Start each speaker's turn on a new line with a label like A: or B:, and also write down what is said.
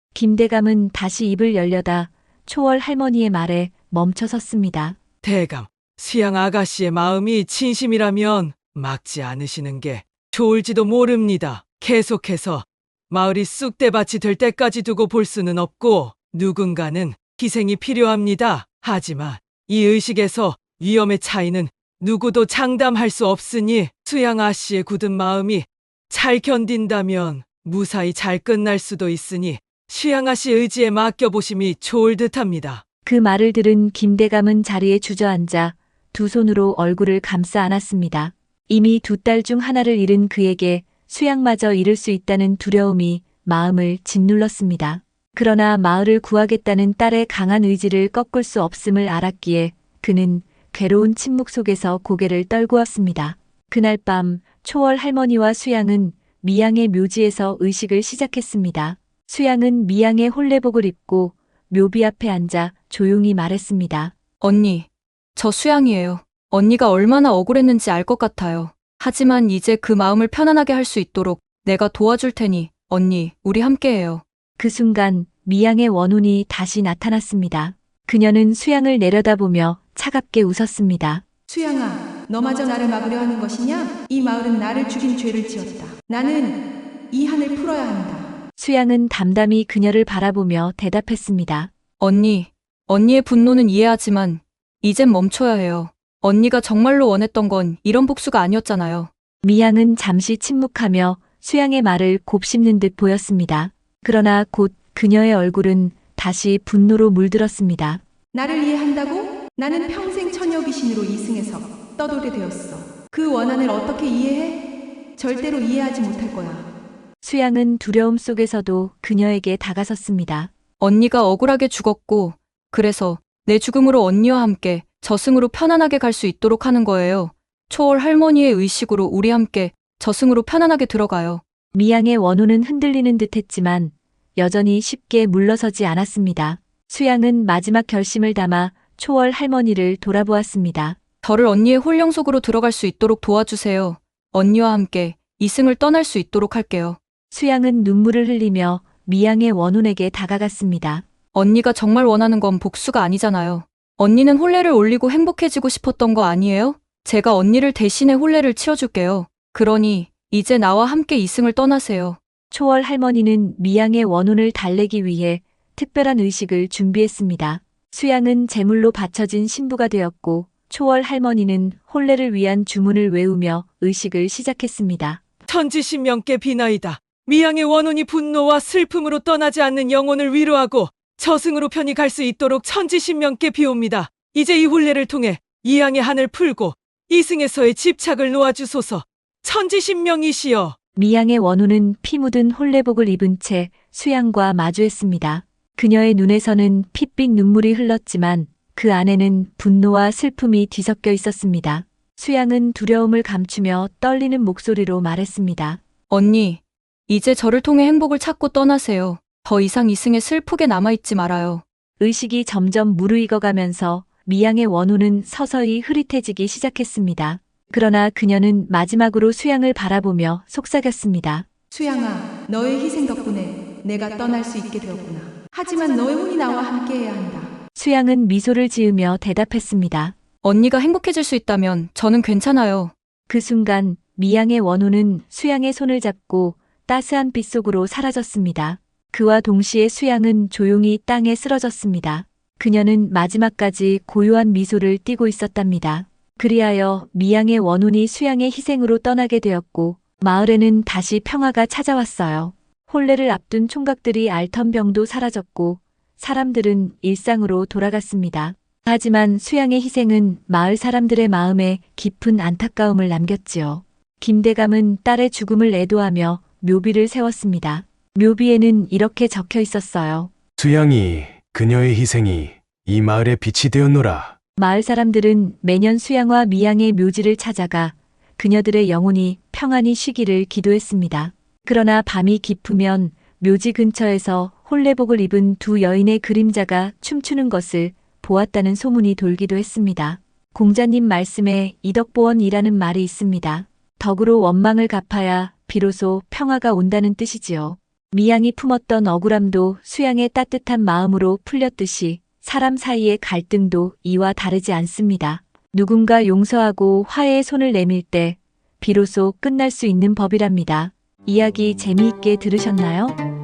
A: 김대감은 다시 입을 열려다 초월 할머니의 말에 멈춰 섰습니다.
B: 대감, 수양 아가씨의 마음이 진심이라면 막지 않으시는 게 좋을지도 모릅니다. 계속해서 마을이 쑥대밭이 될 때까지 두고 볼 수는 없고 누군가는 희생이 필요합니다. 하지만 이 의식에서 위험의 차이는 누구도 장담할 수 없으니 수양 아씨의 굳은 마음이 잘 견딘다면 무사히 잘 끝날 수도 있으니 수양 아 씨 의지에 맡겨보심이 좋을 듯합니다.
A: 그 말을 들은 김대감은 자리에 주저앉아 두 손으로 얼굴을 감싸 안았습니다. 이미 두 딸 중 하나를 잃은 그에게 수양마저 잃을 수 있다는 두려움이 마음을 짓눌렀습니다. 그러나 마을을 구하겠다는 딸의 강한 의지를 꺾을 수 없음을 알았기에 그는 괴로운 침묵 속에서 고개를 떨구었습니다. 그날 밤 초월 할머니와 수양은 미양의 묘지에서 의식을 시작했습니다. 수양은 미양의 홀레복을 입고 묘비 앞에 앉아 조용히 말했습니다.
C: 언니, 저 수양이에요. 언니가 얼마나 억울했는지 알 것 같아요. 하지만 이제 그 마음을 편안하게 할 수 있도록 내가 도와줄 테니 언니, 우리 함께해요.
A: 그 순간 미양의 원혼이 다시 나타났습니다. 그녀는 수양을 내려다보며 차갑게 웃었습니다.
D: 수양아, 너마저 나를 막으려 하는 것이냐? 이 마을은 나를 죽인 죄를 지었다. 나는 이 한을 풀어야 한다.
A: 수양은 담담히 그녀를 바라보며 대답했습니다.
C: 언니, 언니의 분노는 이해하지만 이젠 멈춰야 해요. 언니가 정말로 원했던 건 이런 복수가 아니었잖아요.
A: 미양은 잠시 침묵하며 수양의 말을 곱씹는 듯 보였습니다. 그러나 곧 그녀의 얼굴은 다시 분노로 물들었습니다.
D: 나를 이해한다고? 나는 평생 처녀 귀신으로 이승에서 떠돌게 되었어. 그 원한을 어떻게 이해해? 절대로 이해하지 못할 거야.
A: 수양은 두려움 속에서도 그녀에게 다가섰습니다.
C: 언니가 억울하게 죽었고, 그래서 내 죽음으로 언니와 함께 저승으로 편안하게 갈 수 있도록 하는 거예요. 초월 할머니의 의식으로 우리 함께 저승으로 편안하게 들어가요.
A: 미양의 원혼은 흔들리는 듯 했지만 여전히 쉽게 물러서지 않았습니다. 수양은 마지막 결심을 담아 초월 할머니를 돌아보았습니다.
C: 저를 언니의 홀령 속으로 들어갈 수 있도록 도와주세요. 언니와 함께 이승을 떠날 수 있도록 할게요.
A: 수양은 눈물을 흘리며 미양의 원혼에게 다가갔습니다.
C: 언니가 정말 원하는 건 복수가 아니잖아요. 언니는 혼례를 올리고 행복해지고 싶었던 거 아니에요? 제가 언니를 대신해 혼례를 치러줄게요. 그러니 이제 나와 함께 이승을 떠나세요.
A: 초월 할머니는 미양의 원혼을 달래기 위해 특별한 의식을 준비했습니다. 수양은 제물로 바쳐진 신부가 되었고 초월 할머니는 혼례를 위한 주문을 외우며 의식을 시작했습니다.
B: 천지신명께 비나이다. 미양의 원혼이 분노와 슬픔으로 떠나지 않는 영혼을 위로하고 저승으로 편히 갈 수 있도록 천지신명께 비옵니다. 이제 이 혼례를 통해 이양의 한을 풀고 이승에서의 집착을 놓아주소서. 천지신명이시여.
A: 미양의 원혼은 피 묻은 홀레복을 입은 채 수양과 마주했습니다. 그녀의 눈에서는 핏빛 눈물이 흘렀지만 그 안에는 분노와 슬픔이 뒤섞여 있었습니다. 수양은 두려움을 감추며 떨리는 목소리로 말했습니다.
C: 언니, 이제 저를 통해 행복을 찾고 떠나세요. 더 이상 이승에 슬프게 남아있지 말아요.
A: 의식이 점점 무르익어 가면서 미양의 원호는 서서히 흐릿해지기 시작했습니다. 그러나 그녀는 마지막으로 수양을 바라보며 속삭였습니다.
D: 수양아, 너의 희생 덕분에 내가 떠날 수 있게 되었구나. 하지만 너의 혼이 나와 함께해야 한다.
A: 수양은 미소를 지으며 대답했습니다.
C: 언니가 행복해질 수 있다면 저는 괜찮아요.
A: 그 순간 미양의 원호는 수양의 손을 잡고 따스한 빛 속으로 사라졌습니다. 그와 동시에 수양은 조용히 땅에 쓰러졌습니다. 그녀는 마지막까지 고요한 미소를 띠고 있었답니다. 그리하여 미양의 원혼이 수양의 희생으로 떠나게 되었고 마을에는 다시 평화가 찾아왔어요. 혼례를 앞둔 총각들이 앓던 병도 사라졌고 사람들은 일상으로 돌아갔습니다. 하지만 수양의 희생은 마을 사람들의 마음에 깊은 안타까움을 남겼지요. 김대감은 딸의 죽음을 애도하며 묘비를 세웠습니다. 묘비에는 이렇게 적혀 있었어요.
E: 수양이 그녀의 희생이 이 마을의 빛이 되었노라.
A: 마을 사람들은 매년 수양과 미양의 묘지를 찾아가 그녀들의 영혼이 평안히 쉬기를 기도했습니다. 그러나 밤이 깊으면 묘지 근처에서 홀레복을 입은 두 여인의 그림자가 춤추는 것을 보았다는 소문이 돌기도 했습니다. 공자님 말씀에 이덕보원이라는 말이 있습니다. 덕으로 원망을 갚아야 비로소 평화가 온다는 뜻이지요. 미양이 품었던 억울함도 수양의 따뜻한 마음으로 풀렸듯이 사람 사이의 갈등도 이와 다르지 않습니다. 누군가 용서하고 화해의 손을 내밀 때 비로소 끝날 수 있는 법이랍니다. 이야기 재미있게 들으셨나요?